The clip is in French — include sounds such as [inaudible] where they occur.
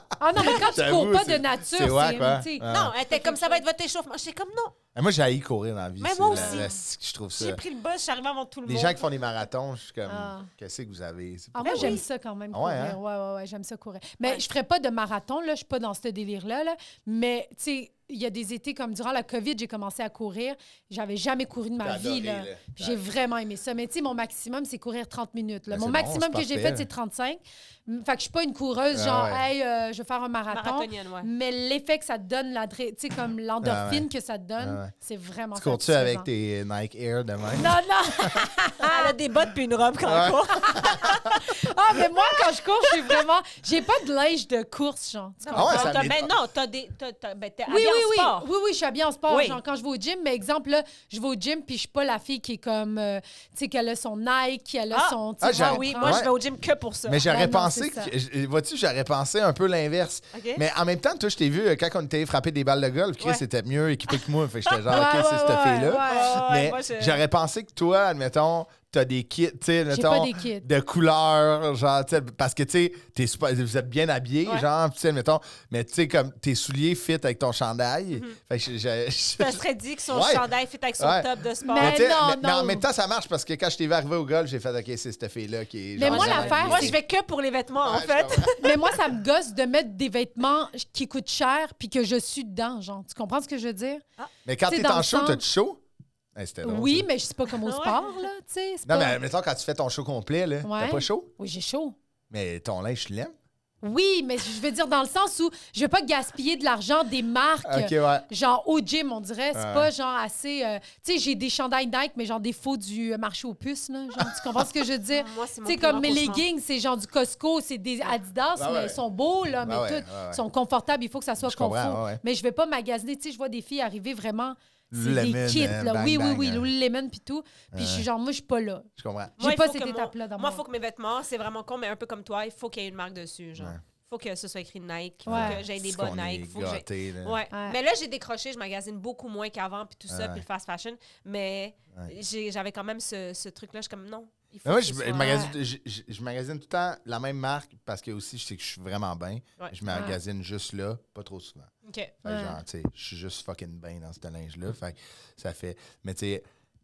Ah non, mais quand tu J'avoue, cours pas c'est- de nature, c'est c'est whack, hein? tu sais, Ah. Non, elle était comme ça va être votre échauffement. J'étais comme non. Ah, Moi, j'ai courir dans la vie. Mais c'est moi la- aussi. la- je trouve ça. J'ai pris le bus, je suis arrivée avant tout le Les monde. gens qui font des marathons, je suis comme, Ah. qu'est-ce que vous avez? C'est Ah, pas- moi, Ben j'aime oui. ça quand même Ah ouais, courir. hein? Ouais, ouais, ouais, j'aime ça courir. Mais Ouais. je ferais pas de marathon, là. Je suis pas dans ce délire-là, là. Mais, tu sais, il y a des étés comme durant la COVID, j'ai commencé à courir. J'avais jamais couru de ma T'as vie, adoré, là. là. Puis J'ai Ouais. vraiment aimé ça. Mais, tu sais, mon maximum, c'est courir 30 minutes, là. Ben, mon c'est bon, maximum c'est que j'ai parfait. fait, c'est 35. Mm, Fait que je suis pas une coureuse, Ah genre, ouais. hey, euh, je vais faire un marathon. Marathonienne, ouais. Mais l'effet que ça te donne, la dré- tu sais, comme l'endorphine que ça te donne, Ah ouais. c'est vraiment Tu cours-tu satisfaisant. avec tes Nike Air de même? Non, non! elle a des bottes puis une robe quand Ouais. elle court. Ah, mais moi, quand je cours, je suis vraiment. J'ai pas de linge de course, genre. Tu Ah ouais, ça T'as- m'é- ben non, t'as des. T'as, t'as- ben, t'es oui, habillée en oui, oui. sport. Oui, oui, je suis habillée en sport. Oui. Genre, quand je vais au gym, mais exemple, là, je vais au gym, puis je suis pas la fille qui est comme, euh, tu sais, qu'elle a son Nike, qu'elle a Ah, son... tu ah, sais, j'aurais- elle Oui, prend- moi, Ouais. je vais au gym que pour ça. Mais j'aurais Ben non, pensé, c'est ça. que- je- vois-tu, j'aurais pensé un peu l'inverse. OK? Mais en même temps, toi, je t'ai vu euh, quand on était frappé des balles de golf, Chris Ouais. était mieux équipé que moi. Fait que j'étais [laughs] genre, Ouais, OK, ouais, c'est cette ouais, fille-là. ouais. [laughs] Ah, ouais, Mais moi, je- j'aurais pensé que toi, admettons, t'as des kits, tu sais, J'ai pas mettons, des kits. de couleurs, genre, tu sais, parce que, tu sais, t'es super- vous êtes bien habillé, Ouais. genre, tu sais, mettons, mais tu sais, comme tes souliers fit avec ton chandail. Mhm. Fait que je- je- je- [laughs] Ça serait dit que son Ouais. chandail fait avec son Ouais. top de sport. Mais tu sais, non, mais en non. même temps, ça marche parce que quand je t'ai vu arriver au golf, j'ai fait, OK, c'est cette fille-là qui est. Mais genre moi, vraiment l'affaire, Moi, je habillée. vais que pour les vêtements, en Ouais, je fait. comprends. Mais moi, ça me gosse de mettre des vêtements qui coûtent cher, puis que je suis dedans, genre. Tu comprends ce que je veux dire? Mais quand Tu sais, t'es dans en le show, sens- t'as-tu chaud? Hey, c'était drôle, oui, ça. mais je suis pas comme au Ouais. sport, là, tu sais. c'est Non, pas- mais mettons, quand tu fais ton show complet, là, t'as Ouais. pas chaud? Oui, j'ai chaud. Mais ton linge, tu l'aimes? Oui, mais je veux dire dans le sens où je veux pas gaspiller de l'argent des marques. OK, ouais. Genre au gym, on dirait. C'est Ouais. pas genre assez. euh, tu sais, j'ai des chandails Nike, mais genre des faux du euh, marché aux puces, là. Genre, tu comprends ce que je [laughs] veux [laughs] dire? Moi, c'est Tu mon sais, plus grand comme mes cauchemar. leggings, c'est genre du Costco, c'est des Adidas, Ouais, mais ouais. ils sont beaux, là, mais Ouais, ouais, tout. ouais, ouais. Ils sont confortables, il faut que ça soit Je comprends, confort. ouais, ouais. Mais je vais pas magasiner. Tu sais, je vois des filles arriver vraiment. C'est des Lululemon, kits, euh, là. bang, oui, oui, bang, oui, euh. Lululemon, puis tout. Puis je suis genre, moi, je suis pas là. Je comprends. J'ai il pas faut cette que mon- étape-là dans Moi, mon- il faut que mes vêtements, c'est vraiment con, mais un peu comme toi, il faut qu'il y ait une marque dessus. Genre. Ouais. faut que ce soit écrit Nike, faut Ouais. que j'aille des C'est bas qu'on est Nike. Faut que j'aille- gâtés, là. Ouais. Ouais. Mais là, j'ai décroché, je magasine beaucoup moins qu'avant, puis tout ça, Ouais. puis le fast fashion. Mais Ouais. j'ai- j'avais quand même ce, ce truc-là. Je suis comme, non. Il faut Mais moi, que je, ce je soit- magasine, je- je- je magasine tout le temps la même marque parce que aussi, je sais que je suis vraiment bien. Ouais. Je magasine juste là, pas trop souvent. OK. Fait que Ah. Ouais. genre, tu sais, je suis juste fucking bien dans ce linge-là. Fait que ça fait. Mais tu sais,